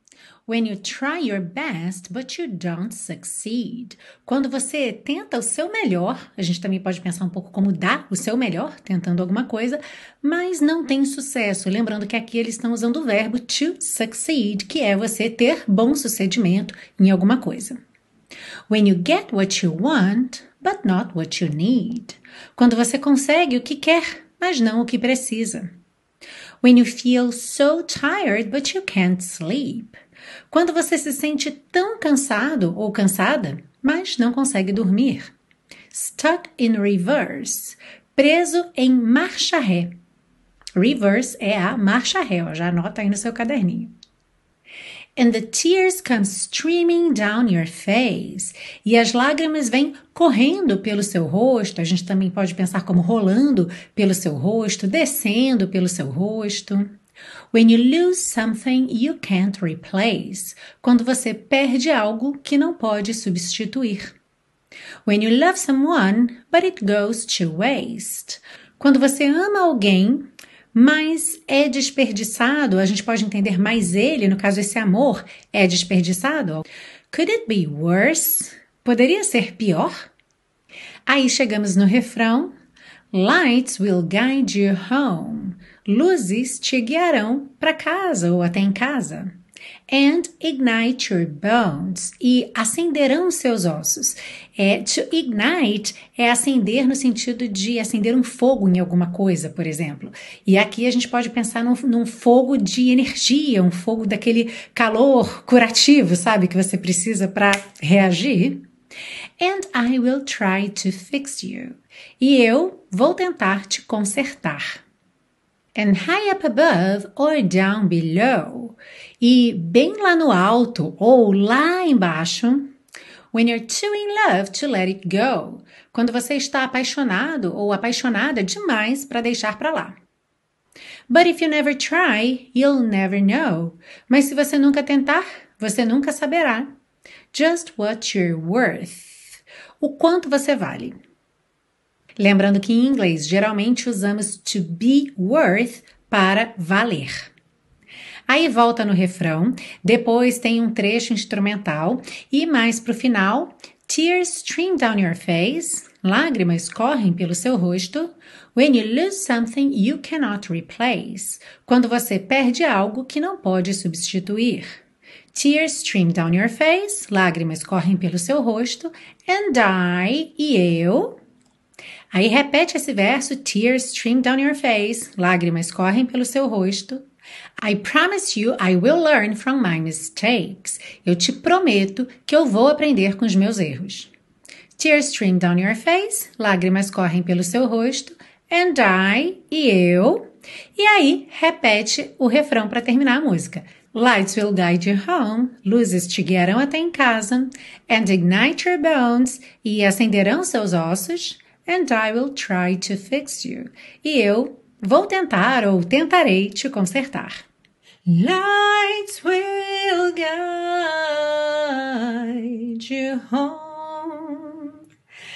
When you try your best, but you don't succeed. Quando você tenta o seu melhor, a gente também pode pensar um pouco como dar o seu melhor, tentando alguma coisa, mas não tem sucesso. Lembrando que aqui eles estão usando o verbo to succeed, que é você ter bom sucedimento em alguma coisa. When you get what you want, but not what you need. Quando você consegue o que quer, mas não o que precisa. When you feel so tired, but you can't sleep. Quando você se sente tão cansado ou cansada, mas não consegue dormir. Stuck in reverse, preso em marcha ré. Reverse é a marcha ré, ó, já anota aí no seu caderninho. And the tears come streaming down your face. E as lágrimas vêm correndo pelo seu rosto. A gente também pode pensar como rolando pelo seu rosto, descendo pelo seu rosto. When you lose something you can't replace. Quando você perde algo que não pode substituir. When you love someone, but it goes to waste. Quando você ama alguém, mas é desperdiçado, a gente pode entender mais ele, no caso, esse amor é desperdiçado. Could it be worse? Poderia ser pior? Aí chegamos no refrão. Lights will guide you home. Luzes te guiarão para casa ou até em casa. And ignite your bones. E acenderão seus ossos. É, to ignite é acender no sentido de acender um fogo em alguma coisa, por exemplo. E aqui a gente pode pensar num, num fogo de energia, um fogo daquele calor curativo, sabe? Que você precisa para reagir. And I will try to fix you. E eu vou tentar te consertar and high up above or down below. E bem lá no alto ou lá embaixo. When you're too in love to let it go. Quando você está apaixonado ou apaixonada demais para deixar para lá. But if you never try, you'll never know. Mas se você nunca tentar, você nunca saberá. Just what you're worth. O quanto você vale. Lembrando que em inglês geralmente usamos to be worth para valer. Aí volta no refrão, depois tem um trecho instrumental e mais para o final, tears stream down your face, lágrimas correm pelo seu rosto. When you lose something you cannot replace, quando você perde algo que não pode substituir. Tears stream down your face, lágrimas correm pelo seu rosto. And I, e eu, Aí repete esse verso: Tears stream down your face, lágrimas correm pelo seu rosto. I promise you I will learn from my mistakes. Eu te prometo que eu vou aprender com os meus erros. Tears stream down your face, lágrimas correm pelo seu rosto. And I, e eu. E aí repete o refrão para terminar a música. Lights will guide you home, luzes te guiarão até em casa, and ignite your bones, e acenderão seus ossos and I will try to fix you. E eu vou tentar ou tentarei te consertar. Lights will guide you home